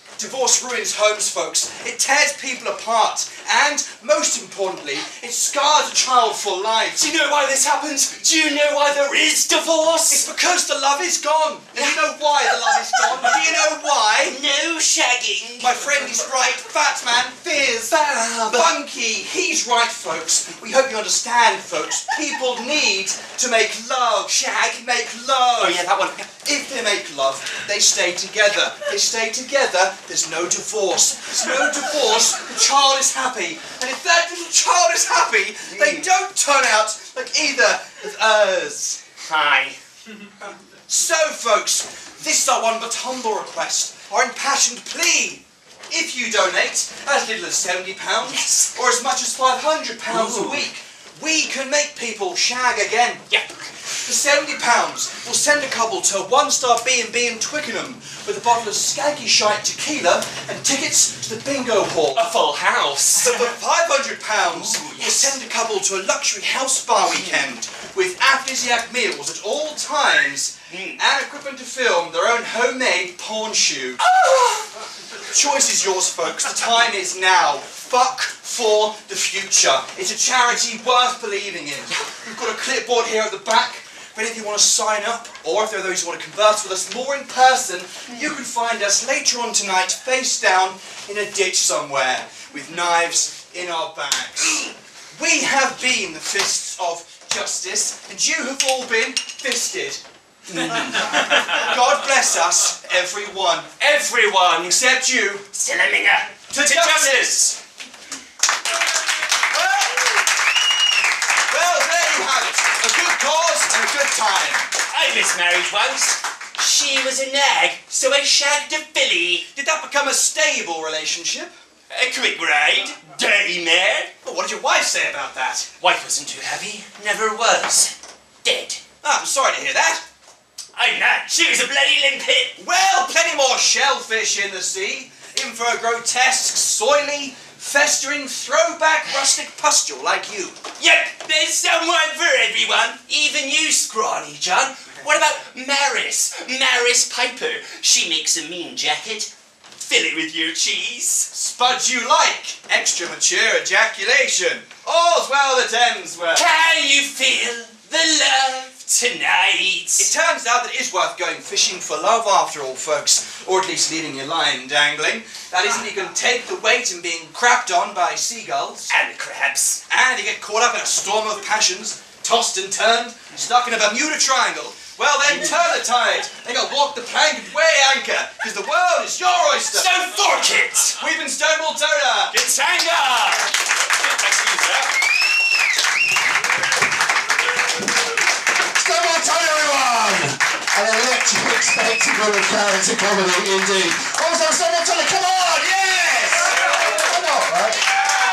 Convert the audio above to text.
Divorce ruins homes, folks. It tears people apart. And, most importantly, it scars a child for life. Do you know why this happens? Do you know why there is divorce? It's because the love is gone. Do you know why the love is gone? Do you know why? No shagging. My friend is right. Fat man fears. Fab. Funky. He's right, folks. We hope you understand, folks. People need to make love. Shag, make love. Oh yeah, that one. If they make love, they stay together. They stay together, there's no divorce. There's no divorce, the child is happy. And if that little child is happy, Mm. they don't turn out like either of us. Hi. So, folks, this is our one but humble request, our impassioned plea. If you donate as little as £70 Yes. or as much as £500 Ooh. a week, we can make people shag again. Yep. For seventy pounds, we'll send a couple to a one-star B&B in Twickenham with a bottle of skaggy shite tequila and tickets to the bingo hall. A full house. But for five hundred pounds, Ooh, we'll yes. send a couple to a luxury house bar weekend with aphrodisiac meals at all times Mm. and equipment to film their own homemade porn shoot. Choice is yours, folks. The time is now. Fuck for the future. It's a charity worth believing in. We've got a clipboard here at the back. But if you want to sign up, or if there are those who want to converse with us more in person, you can find us later on tonight, face down in a ditch somewhere, with knives in our bags. We have been the fists of justice, and you have all been fisted. God bless us, everyone, Everyone except you. Salaminger. To justice. Well, time. I mismarried once. She was a nag, so I shagged a filly. Did that become a stable relationship? A quick ride, dirty mare. Well, what did your wife say about that? Wife wasn't too happy, never was. Dead. Ah, I'm sorry to hear that. I'm not. She was a bloody limpet. Well, plenty more shellfish in the sea. In for a grotesque, soily, festering, throwback rustic pustule like you. Yep, there's someone for everyone. Even you, scrawny John. What about Maris? Maris Piper. She makes a mean jacket. Fill it with your cheese. Spud you like. Extra mature ejaculation. All's well that ends well. Can you feel the love tonight? It turns out that it is worth going fishing for love after all, folks, or at least leaving your line dangling. That isn't, you can take the weight in being crapped on by seagulls, and crabs. and you get caught up in a storm of passions, tossed and turned, stuck in a Bermuda Triangle. Well then, turn the tide. They got walk the plank and weigh anchor, because the world is your oyster. Stone fork it. We've been Stonewall Toda. Katanga. Come on, tell everyone! An electric spectacle of character comedy, indeed. Also, someone tell her, come on, yes! Come on, right?